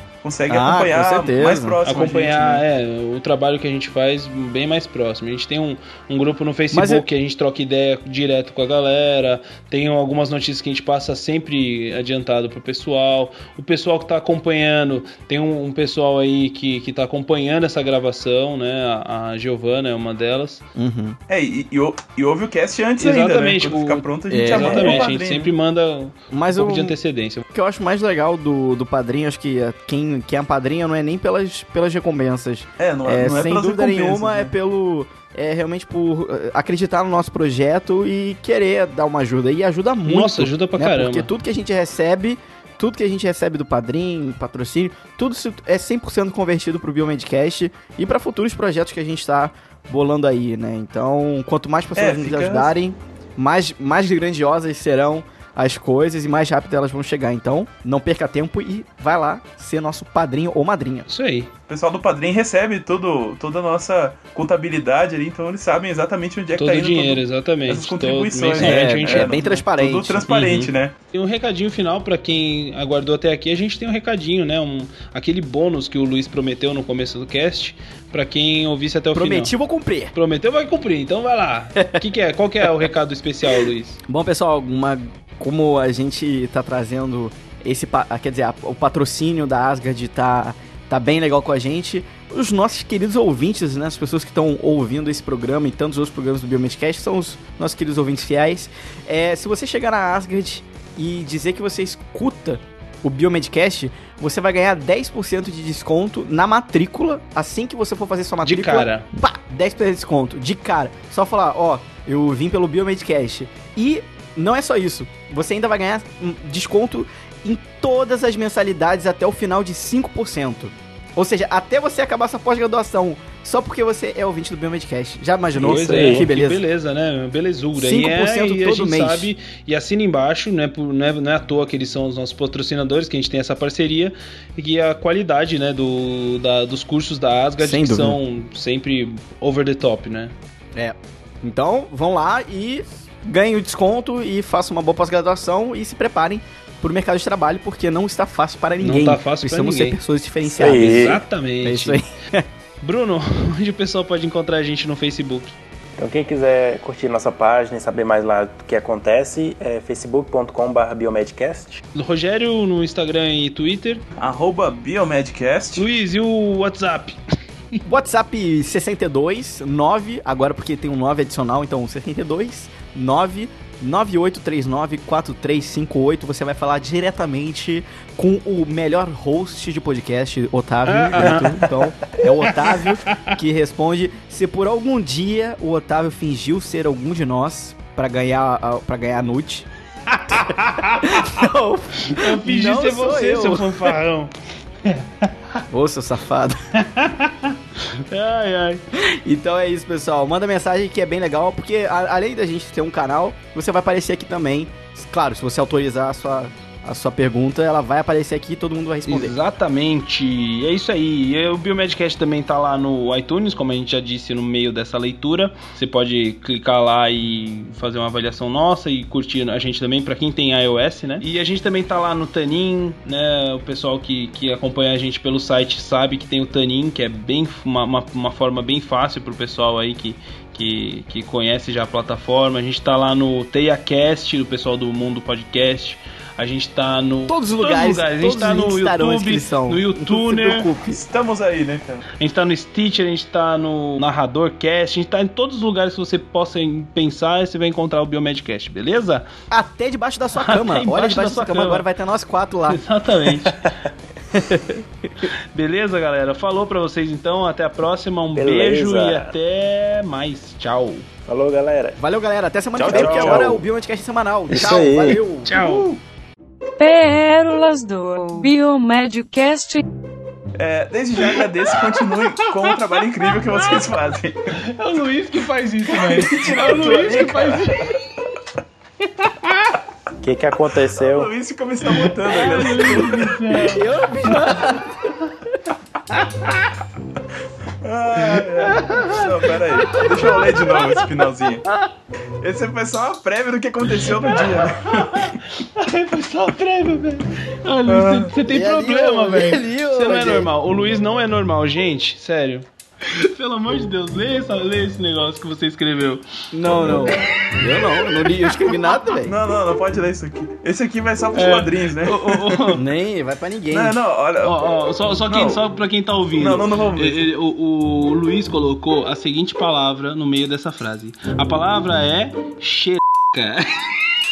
Consegue Ah, com acompanhar certeza. mais próximo. a gente, acompanhar né? é, o trabalho que a gente faz bem mais próximo. A gente tem um, um grupo no Facebook eu- que a gente troca ideia direto com a galera, tem algumas notícias que a gente passa sempre adiantado pro pessoal. O pessoal que tá acompanhando, tem um, um pessoal aí que, que tá acompanhando essa gravação, né? A, a Giovana é uma delas. Uhum. É, e, e, e ouve o cast antes ainda, né? Exatamente, Quando o- ficar pronto, a gente é, Exatamente, a gente sempre manda um Mas pouco o, de antecedência. o que eu acho mais legal do, do padrinho, acho que é, quem, quem é padrinho não é nem pelas, pelas recompensas. É, não, É, não é sem dúvida nenhuma, né? é pelo. É realmente por eh, acreditar no nosso projeto e querer dar uma ajuda. E ajuda muito. Nossa, ajuda pra né? caramba. Porque tudo que a gente recebe, tudo que a gente recebe do padrinho, patrocínio, tudo isso é 100% convertido pro Biomedcast e para futuros projetos que a gente tá bolando aí, né? Então, quanto mais pessoas É, nos fica- ajudarem, mais, mais grandiosas serão as coisas e mais rápido elas vão chegar. Então, não perca tempo e vai lá ser nosso padrinho ou madrinha. Isso aí. O pessoal do padrinho recebe todo, toda a nossa contabilidade ali, então eles sabem exatamente onde é que Todo tá o indo gente, todo- exatamente. essas Todo- contribuições. mensalmente É, a gente é bem transparente. Tudo transparente, Uhum. né? Tem um recadinho final pra quem aguardou até aqui. A gente tem um recadinho, né? Um, aquele bônus que o Luiz prometeu no começo do cast pra quem ouvisse até o Prometi, final. vou cumprir. Prometeu, vai cumprir. Então vai lá. que que é? Qual que é o recado especial, Luiz? Bom, pessoal, uma, como a gente tá trazendo esse, ah, quer dizer, o patrocínio da Asgard tá, tá bem legal com a gente, os nossos queridos ouvintes, né, as pessoas que estão ouvindo esse programa e tantos outros programas do Biomedcast são os nossos queridos ouvintes fiéis. É, se você chegar na Asgard e dizer que você escuta o Biomedcast, você vai ganhar 10% de desconto na matrícula assim que você for fazer sua De matrícula cara. pá, 10% de desconto, de cara. Só falar, ó, eu vim pelo Biomedcast. E não é só isso, você ainda vai ganhar um desconto em todas as mensalidades até o final de 5%. Ou seja, até você acabar sua pós-graduação, só porque você é ouvinte do Biomedcast. Já imaginou? Pois é, que beleza. Que beleza, né? Belezura. 5% e, é, e a todo gente mês. sabe, e assina embaixo, né? Por, não, é, não é à toa que eles são os nossos patrocinadores, que a gente tem essa parceria, e que a qualidade, né, do, da- dos cursos da Asgard Sem que dúvida. são sempre over the top, né? Então, vão lá e ganhem o desconto e façam uma boa pós-graduação e se preparem pro mercado de trabalho, porque não está fácil para ninguém. tá fácil pra Precisamos ninguém. ser pessoas diferenciadas. Aí. Exatamente. É isso aí. Bruno, onde o pessoal pode encontrar a gente no Facebook? Então quem quiser curtir nossa página e saber mais lá do que acontece, é facebook.com.br biomedcast. Rogério no Instagram e Twitter. Arroba Biomedcast. Luiz, e o WhatsApp? WhatsApp 62 9, agora porque tem um 9 adicional, então 62 9 98394358. Você vai falar diretamente com o melhor host de podcast, Otávio. Ah, Neto. Então, é o Otávio que responde. Se por algum dia o Otávio fingiu ser algum de nós pra ganhar para ganhar nude. não, Eu fingi Não ser você, eu. seu fanfarrão. ô seu safado. Ai, ai. Então é isso, pessoal. Manda mensagem que é bem legal, porque a- além da gente ter um canal, você vai aparecer aqui também. Claro, se você autorizar a sua, a sua pergunta, ela vai aparecer aqui e todo mundo vai responder. Exatamente. É isso aí. E O Biomedcast também tá lá no iTunes, como a gente já disse no meio dessa leitura. Você pode clicar lá e fazer uma avaliação nossa e curtir a gente também, pra quem tem iOS, né? E a gente também tá lá no Tanin, né? O pessoal que, que acompanha a gente pelo site sabe que tem o Tanin, que é bem uma, uma, uma forma bem fácil pro pessoal aí que, que, que conhece já a plataforma. A gente tá lá no TeiaCast, do pessoal do Mundo Podcast. A gente tá no. Todos os lugares, A gente todos tá no YouTube, no Não se YouTuner, preocupe. Estamos aí, né, cara? a gente tá no Stitcher, a gente tá no Narrador Cast, a gente tá em todos os lugares que você possa pensar, você vai encontrar o Biomedcast, beleza? Até debaixo da sua cama. Até Olha da debaixo da sua sua cama, cama. agora vai ter nós quatro lá. Exatamente. beleza, galera? Falou pra vocês então, até a próxima, um Beleza. beijo e até mais. Tchau. Falou, galera. Valeu, galera. Até semana Tchau, que vem, tchau, porque tchau. agora é o Biomedcast semanal. Isso Tchau, aí. valeu. Tchau. Pérolas do Biomedcast. É, desde já agradeço e continue com o trabalho incrível que vocês fazem. É o Luiz que faz isso, velho. É o Luiz que faz isso. O que que O aconteceu? Luiz fica me sabotando. né? Ai, ai. Não, pera aí. Deixa eu ler de novo esse finalzinho. Esse foi só uma prévia do que aconteceu no dia, né? Foi só o prêmio, velho. Ah, Luiz, você- tem E problema, velho. Você não é normal. O Luiz não é normal, gente. Sério. Pelo amor de Deus, lê, essa, lê esse negócio que você escreveu. Não, não. Eu não, eu não li, eu escrevi nada, velho. Não, não, não pode ler isso aqui. Esse aqui vai só pros É. quadrinhos, né? Ô, ô. Nem, vai pra ninguém. Não, não, olha. Ó, ó, só, só, quem, Não. só pra quem tá ouvindo. Não, não, não vamos eh, O, o Luiz colocou a seguinte palavra no meio dessa frase. A palavra é xereca.